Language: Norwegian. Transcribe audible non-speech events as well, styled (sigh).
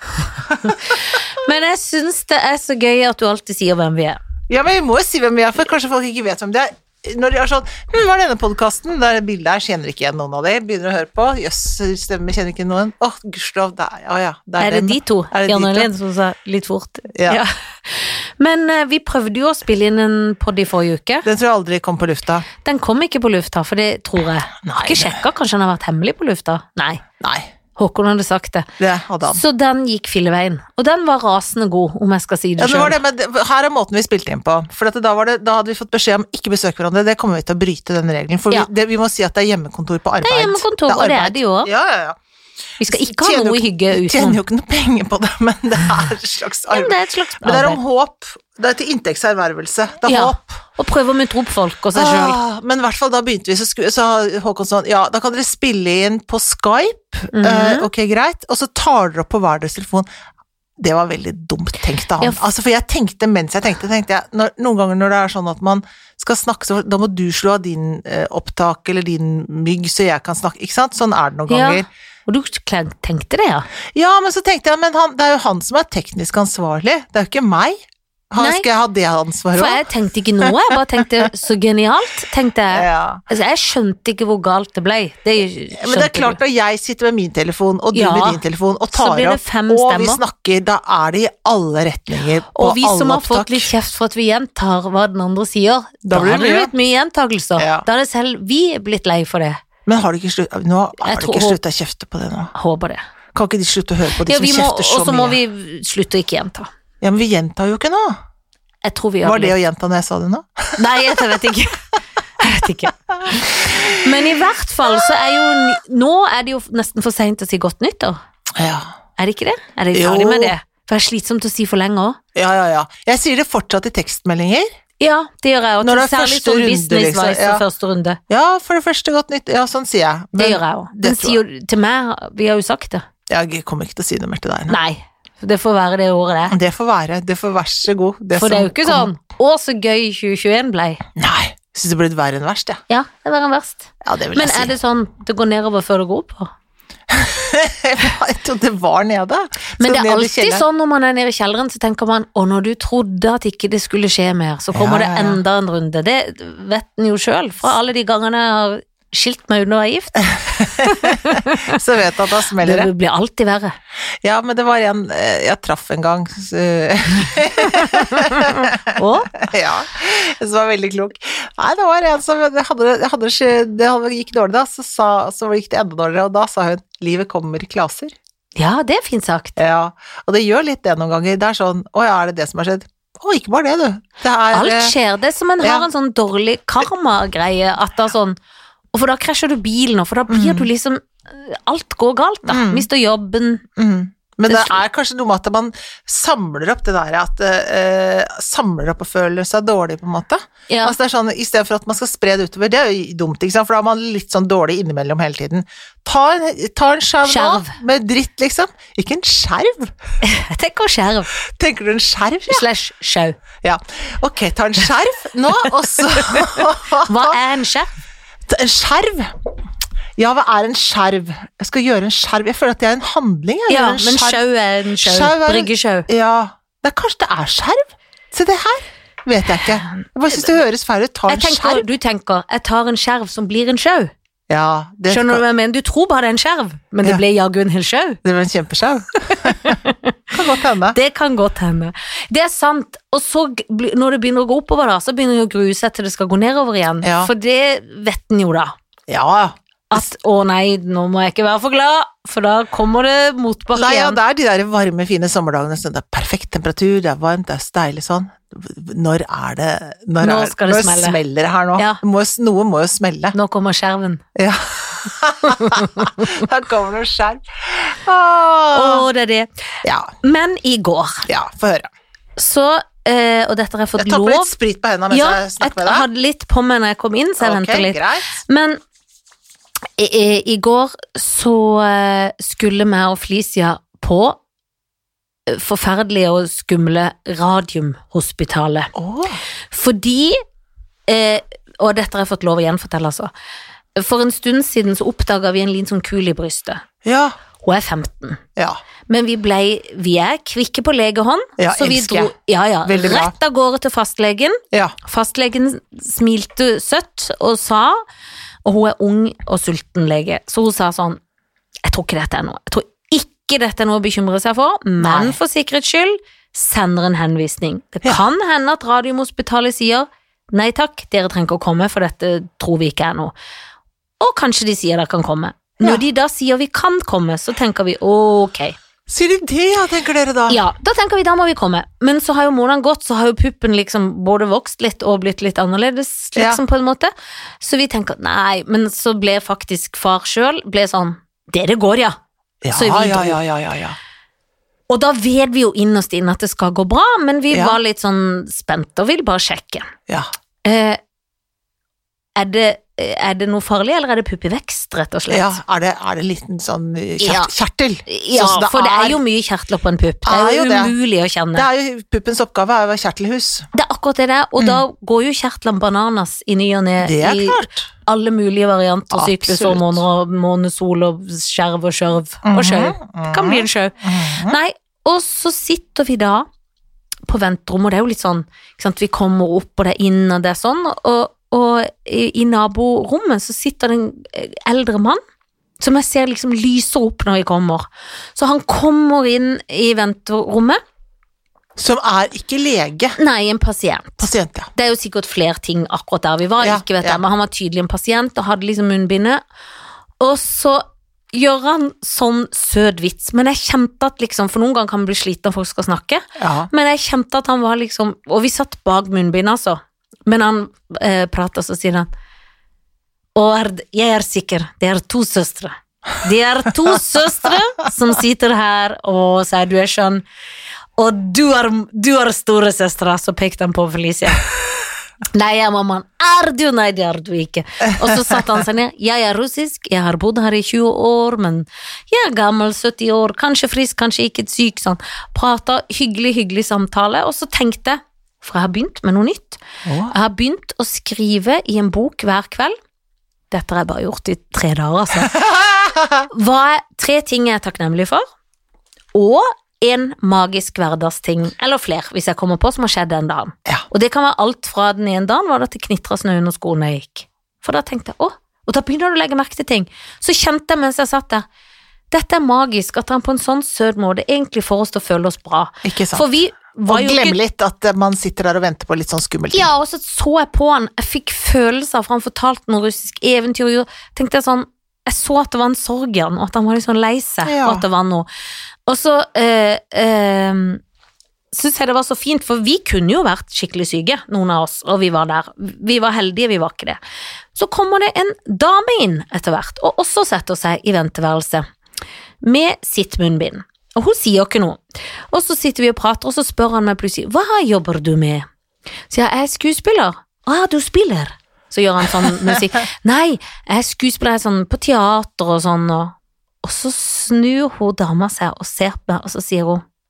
Men jeg syns det er så gøy at du alltid sier hvem vi er. Ja, men vi må jo si hvem vi er, for kanskje folk ikke vet hvem det er. Når de er sånn Hm, hva er denne podkasten? Der bildet her kjenner ikke igjen noen av de. Begynner å høre på. Jøss, stemmer, kjenner ikke noen. Å, gudskjelov, det er Å ja, det er, Er det den. de to? Er det Jan de og to? Helen som sa litt fort. Ja. Men eh, vi prøvde jo å spille inn en pod i forrige uke. Den tror jeg aldri kom på lufta. Den kom ikke på lufta, for det tror jeg. Nei, ikke sjekka, kanskje den har vært hemmelig på lufta? Nei. Nei, Håkon hadde sagt det. det hadde han. Så den gikk filleveien. Og den var rasende god, om jeg skal si Ja, det det var sjøl. det, men det- her er måten vi spilte inn på. For at da, var det, da hadde vi fått beskjed om ikke besøke hverandre. Det kommer vi til å bryte, den regelen. For Ja. vi, det, vi må si at det er hjemmekontor på arbeid. Det er hjemmekontor, og det er arbeid. det jo òg. Ja, ja, ja. Vi skal ikke ha Tjener jo noe ikke- hygge Tjener utenom. jo ikke noe penger på det, men det er et slags Men arbeid. det er et slags Men det er om arbeid. håp. Det er til inntektservervelse. Det er Ja, håp. og prøve å muntre opp folk og seg sjøl. Ah, men i hvert fall da begynte vi, så, sku, så Håkon sånn Ja, da kan dere spille inn på Skype. Mhm. Eh, ok, greit. Og så tar dere opp på hver deres telefon. Det var veldig dumt tenkt av Ja, han. f- Altså, for jeg tenkte mens jeg tenkte, tenkte jeg når, Noen ganger når det er sånn at man skal snakke, så da må du slå av din eh, opptak eller din mygg, så jeg kan snakke. Ikke sant? Sånn er det noen Ja. ganger. Og du kl- tenkte det, ja? Ja, men så tenkte jeg, men han, det er jo han som er teknisk ansvarlig, det er jo ikke meg. Han, Nei. skal jeg ha det ansvaret For òg? jeg tenkte ikke noe, jeg bare tenkte så genialt, tenkte jeg. Ja. Altså, jeg skjønte ikke hvor galt det ble. Det skjønte Men det er ikke klart, når jeg sitter med min telefon, og du Ja. med din telefon, og Så tar blir det opp, fem og vi stemmer. snakker, da er det i alle retninger på du. Og vi som alle har fått opptak. litt kjeft for at vi gjentar hva den andre sier, da, Da blir det hadde det mye. blitt mye gjentakelser. Ja. Da hadde selv vi blitt lei for det. Men har du ikke, slutt, nå Jeg har du tror- ikke slutta å kjefte på det nå? Håper det. Kan ikke de slutte å høre på de Ja, som vi må, kjefter så og så mye? må vi slutte å ikke gjenta. Ja, men vi gjentar jo ikke nå. Jeg tror vi gjør Var det litt. å gjenta når jeg sa det nå? Nei, jeg vet (laughs) ikke. Jeg vet ikke. Men i hvert fall så er jo n- Nå er det jo nesten for seint å si godt nyttår. Ja. Er det ikke det? Er det Jo. ferdig med det? For det er slitsomt å si for lenge òg. Ja, ja, ja. Jeg sier det fortsatt i tekstmeldinger. Ja, det gjør jeg òg. Når det er Særlig første sånn runde, business-wise liksom, ja. og første runde. Ja, for det første godt nytt. Ja, sånn sier jeg. Det Men gjør jeg òg. det Den tror sier jo til meg Vi har jo sagt det. Jeg kommer ikke til å si noe mer til deg. nå. Nei. Det får være det året det er. Det får være. Det får vær så god. For det er som jo ikke kommer- sånn Å, så gøy 2021 blei. Nei. Syns det blir et verre enn verst, jeg. Ja, det var den verst. Ja. det vil Men jeg si. er det sånn det går nedover før det går oppover? (laughs) jeg trodde det var nede. Men Så det ned i er alltid kjelleren. sånn når man er nede i kjelleren, så tenker man å, når du trodde at ikke det skulle skje mer, så kommer Ja, ja, det ja. enda en runde. Det vet en jo sjøl, fra alle de gangene jeg har skilt meg under å være gift. (laughs) Så vet du at da smeller sånn. Det det. blir alltid (laughs) verre. Ja, men det var en eh, jeg traff en gang. Så, (laughs) Og ja, som var veldig klok. Nei, det var en som det hadde, det hadde, ikke- det hadde, gikk dårlig da, så, sa, så gikk det enda dårligere, og da sa hun 'livet kommer i klaser'. ja, det er fint sagt. Ja, og det gjør litt det noen ganger. Det er sånn Å ja, er det det som har skjedd? Å, ikke bare det, du. Det er Alt eh, skjer. Det er som en ja. har en sånn dårlig karma-greie. At det er sånn og For da krasjer du bilen, og for da blir Mm. du liksom Alt går galt, da. Mm. Mister jobben. (laughs) mm. Men det det sl- er kanskje noe med at man samler opp det der at eh, Samler opp og føler seg dårlig, på en måte. Ja. Altså det er sånn, I stedet for at man skal spre det utover, det er jo dumt, ikke sant? for da er man litt sånn dårlig innimellom hele tiden. Ta en, ta en skjerv nå, Skjerv. med dritt, liksom. Ikke en skjerv! (laughs) Jeg tenker skjerv Tenker du en skjerv? Ja. slash sjau. ja. Ok, ta en (laughs) skjerv nå, og så (laughs) Hva er en skjerv? Ta En skjerv? Ja, hva er en skjerv? Jeg skal gjøre en skjerv. Jeg føler at det er en handling. Jeg Ja, gjør en men skjerv. sjau er en sjau. Sjau er en- Bryggesjau. Ja. Det er, kanskje det er skjerv? Se det her. Vet jeg ikke. Jeg bare syns det høres feil ut. Ta Jeg en tenker, skjerv. du tenker 'jeg tar en skjerv som blir en sjau'. Ja, det, Skjønner du hva jeg mener? Du tror bare det er en skjerv, men det Ja. ble jaggu en hel sjau. det var en kjempeskjerv. (laughs) kan godt hende. Det kan godt hende. Det er sant. Og så, g- bli- når det begynner å gå oppover, da, så begynner det å grue seg til det skal gå nedover igjen. Ja. For det vet en jo, da. Ja. At 'å nei, nå må jeg ikke være for glad', for da kommer det motbakke Nei, ja, Altså, igjen. det er de der varme, fine sommerdagene. Sånn, det er perfekt temperatur, det er varmt, det er så deilig sånn. Når er det Når, Nå er, skal det når smelle. smeller det her nå? Ja. Det Må, noe må jo smelle. Nå kommer skjerven. (laughs) Ja. da kommer det skjerm. Åh. Ah. Å, det er det. Ja, Men i går, ja, få høre. så eh, Og dette har jeg fått Jeg tar på lov litt sprit på hendene mens Ja, jeg jeg snakker med deg. hadde litt på meg når jeg kom inn, så jeg Ok, venter litt. greit. Men i, i, i går så eh, skulle meg og Felicia på eh, forferdelige og skumle Radiumhospitalet. Åh, Fordi eh, Og dette har jeg fått lov å gjenfortelle, altså. For en stund siden så oppdaga vi en liten sånn kul i brystet. Ja. Hun er 15. ja. Men vi ble, vi er kvikke på legehånd, Ja, så vi elsker dro ja, ja, Veldig bra. rett av gårde til fastlegen. ja. Fastlegen smilte søtt og sa, og hun er ung og sulten lege, så hun sa sånn, jeg tror ikke dette er noe, jeg tror ikke dette er noe å bekymre seg for, men Nei. for sikkerhets skyld, sender en henvisning. Det Ja. kan hende at Radiumhospitalet sier, nei takk, dere trenger ikke å komme, for dette tror vi ikke er noe. Og kanskje de sier dere kan komme. Når Ja. de da sier vi kan komme, så tenker vi, ok, Sier de det, ja, tenker dere da? ja, da tenker vi da må vi komme. Men så har jo måneden gått, så har jo puppen liksom både vokst litt og blitt litt annerledes, liksom på en måte. Så vi tenker nei, men så ble faktisk far sjøl ble sånn Dere går, ja. ja, så vi ja, dro. ja, ja, ja, ja. Og da vet vi jo innerst inne at det skal gå bra, men vi Ja. var litt sånn spente og ville bare sjekke. ja. Eh, er, det, eh, er det noe farlig, eller er det puppevekst, rett og slett? ja. Er, det, er det en liten sånn eh, kjert, Ja. kjertel? Ja, Sånn som det for det er er- jo mye kjertler på en pupp. Det Er er jo jo det. umulig å kjenne. Det er jo puppens oppgave er å være kjertelhus. Det er akkurat det det er, og Mm. da går jo kjertlene bananas i ny og ne Det er i klart. alle mulige varianter, Absolutt. syklushormoner og månesol og skjerv og skjørv Mhm, og sjau. Det kan bli en sjau. Nei, og så sitter vi da på venterommet, og det er jo litt sånn, ikke sant, vi kommer opp, og det er inn, og det er sånn, og, og i, i naborommet så sitter det en eh, eldre mann, som jeg ser liksom lyser opp når jeg kommer. Så han kommer inn i venterommet, Som er ikke lege. nei, en pasient. Pasient, ja. Det er jo sikkert flere ting akkurat der vi var, Ja, ikke vet ja. jeg, men han var tydelig en pasient og hadde liksom munnbindet. Og så gjør han sånn søt vits, men jeg kjente at liksom, for noen ganger kan man bli sliten når folk skal snakke, ja. men jeg kjente at han var liksom, og vi satt bak munnbindet altså, men han eh, pratet så sier han, og er, jeg er sikker, det er to søstre. Det er to søstre som sitter her og sier du er skjønn, og du er, du er store søstre, så pekte han på Felicia. Nei, jeg er mammaen. Er du? Nei, det er du ikke. Og så satte han seg ned. Jeg er russisk, jeg har bodd her i 20 år, men jeg er gammel, 70 år, kanskje frisk, kanskje ikke syk. Sånn. Prata hyggelig, hyggelig samtale, og så tenkte jeg, for jeg har begynt med noe nytt. Å. Jeg har begynt å skrive i en bok hver kveld. Dette har jeg bare gjort i tre dager, altså. Hva er tre ting jeg er takknemlig for, og en magisk hverdagsting, eller flere, hvis jeg kommer på, som har skjedd den dagen. Ja. Og det kan være alt fra den ene dagen var det at det knitra snø under skoene jeg gikk. For da tenkte jeg, å, og da begynner du å legge merke til ting. Så kjente jeg mens jeg satt der, dette er magisk, at han på en sånn søt måte egentlig får oss til å føle oss bra. Ikke sant. For vi var Og jo ikke glemme litt at eh, man sitter der og venter på litt sånn skummelt. ja, og så så jeg på han. Jeg fikk følelser, for han fortalte noe russisk eventyr. og tenkte jeg sånn Jeg så at det var en sorg i han, og at han var litt sånn lei seg, Ja. og at det var noe. Og så eh, eh, syns jeg det var så fint, for vi kunne jo vært skikkelig syke, noen av oss, og vi var der. Vi var heldige, vi var ikke det. Så kommer det en dame inn etter hvert, og også setter seg i venteværelset med sitt munnbind. Og hun sier ikke noe. Og så sitter vi og prater, og så spør han meg plutselig hva jobber du med? Så jeg jeg er skuespiller. Å, du spiller? Så gjør han sånn musikk. Nei, jeg er skuespiller jeg er sånn på teater og sånn. Og, og så snur hun dama seg og ser på meg, og så sier hun